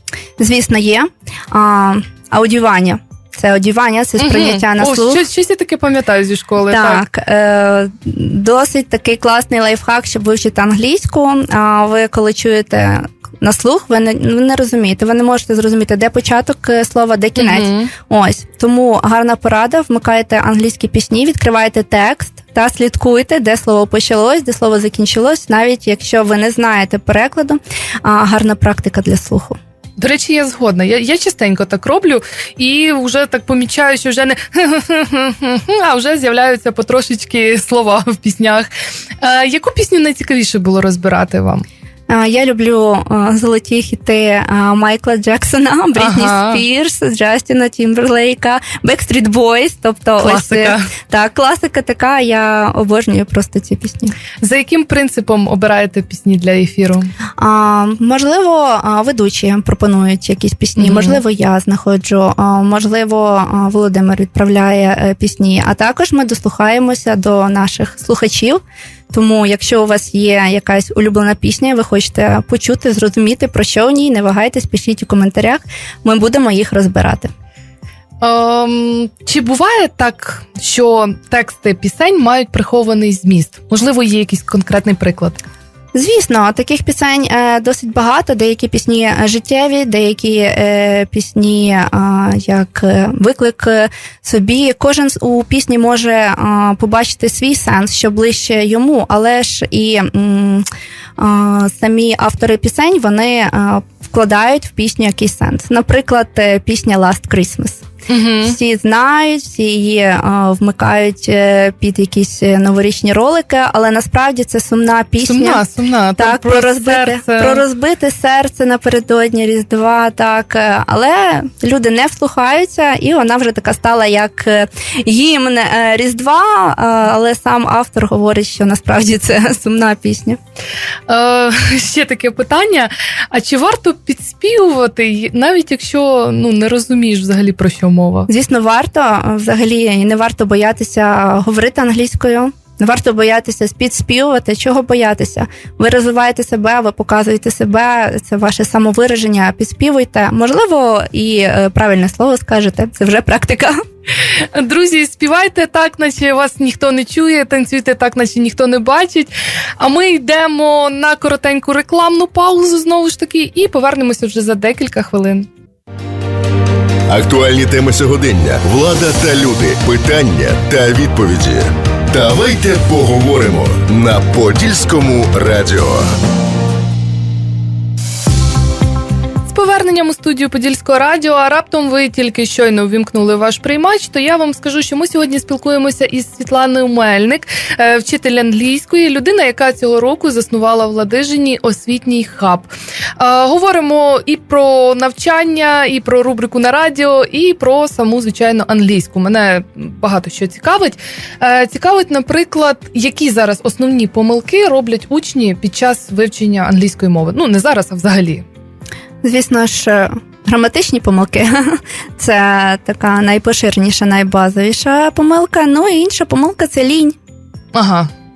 Звісно, є а, аудіювання. Це одівання, це сприйняття Мгм. на О, слух. Щось, щось я таке пам'ятаю зі школи. Так. Так, е, досить такий класний лайфхак, щоб вивчити англійську. А ви коли чуєте на слух, ви не, ви не розумієте. Ви не можете зрозуміти, де початок е, слова, де кінець. Мгм. Ось тому гарна порада. Вмикаєте англійські пісні, відкриваєте текст та слідкуйте, де слово почалось, де слово закінчилось, навіть якщо ви не знаєте перекладу. А, гарна практика для слуху. До речі, я згодна. Я, я частенько так роблю і вже так помічаю, що вже не а вже з'являються потрошечки слова в піснях. Е, яку пісню найцікавіше було розбирати вам? Я люблю золоті хіти Майкла Джексона, Брітні Ага. Спірс, Джастіна Тімберлейка, Backstreet Boys. Тобто, ось Класика. е, так, класика така. Я обожнюю просто ці пісні. За яким принципом обираєте пісні для ефіру? А, можливо, ведучі пропонують якісь пісні. Мгм. Можливо, я знаходжу. А, можливо, Володимир відправляє е, пісні. А також ми дослухаємося до наших слухачів. Тому, якщо у вас є якась улюблена пісня, ви хочете почути, зрозуміти про що в ній, не вагайтесь, пишіть у коментарях. Ми будемо їх розбирати. Ем, чи буває так, що тексти пісень мають прихований зміст? Можливо, є якийсь конкретний приклад? Звісно, таких пісень е, досить багато. Деякі пісні е, життєві, деякі е, пісні як виклик собі. Кожен у пісні може побачити свій сенс, що ближче йому, але ж і самі автори пісень вони вкладають в пісню якийсь сенс. Наприклад, пісня Last Christmas. Угу. Всі знають, всі її е, вмикають е, під якісь е, новорічні ролики, але насправді це сумна пісня. Сумна, сумна. Так, про, розбите, серце. про розбите серце напередодні Різдва, так. Але люди не вслухаються, і вона вже така стала як гімн Різдва, але сам автор говорить, що насправді це сумна пісня. Е, ще таке питання: а чи варто підспівувати, навіть якщо ну не розумієш взагалі про що мова? Звісно, варто взагалі не варто боятися говорити англійською. Не варто боятися спідспівувати. Чого боятися? Ви розвиваєте себе, ви показуєте себе, це ваше самовираження. Підспівуйте. Можливо, і е, правильне слово скажете. Це вже практика. Друзі, співайте так, наче вас ніхто не чує, танцюйте так, наче ніхто не бачить. А ми йдемо на коротеньку рекламну паузу знову ж таки і повернемося вже за декілька хвилин. Актуальні теми сьогодення, влада та люди, питання та відповіді. Давайте поговоримо на Подільському радіо. Поверненням у студію Подільського радіо. А раптом ви тільки щойно ввімкнули ваш приймач. То я вам скажу, що ми сьогодні спілкуємося із Світланою Мельник, е, вчитель англійської, людина, яка цього року заснувала в Ладижині освітній хаб. Е, Говоримо і про навчання, і про рубрику на радіо, і про саму звичайно англійську. Мене багато що цікавить. Е, Цікавить, наприклад, які зараз основні помилки роблять учні під час вивчення англійської мови. Ну не зараз, а взагалі. Звісно ж, е, граматичні помилки це така найпоширеніша, найбазовіша помилка. Ну і інша помилка це лінь. Ага.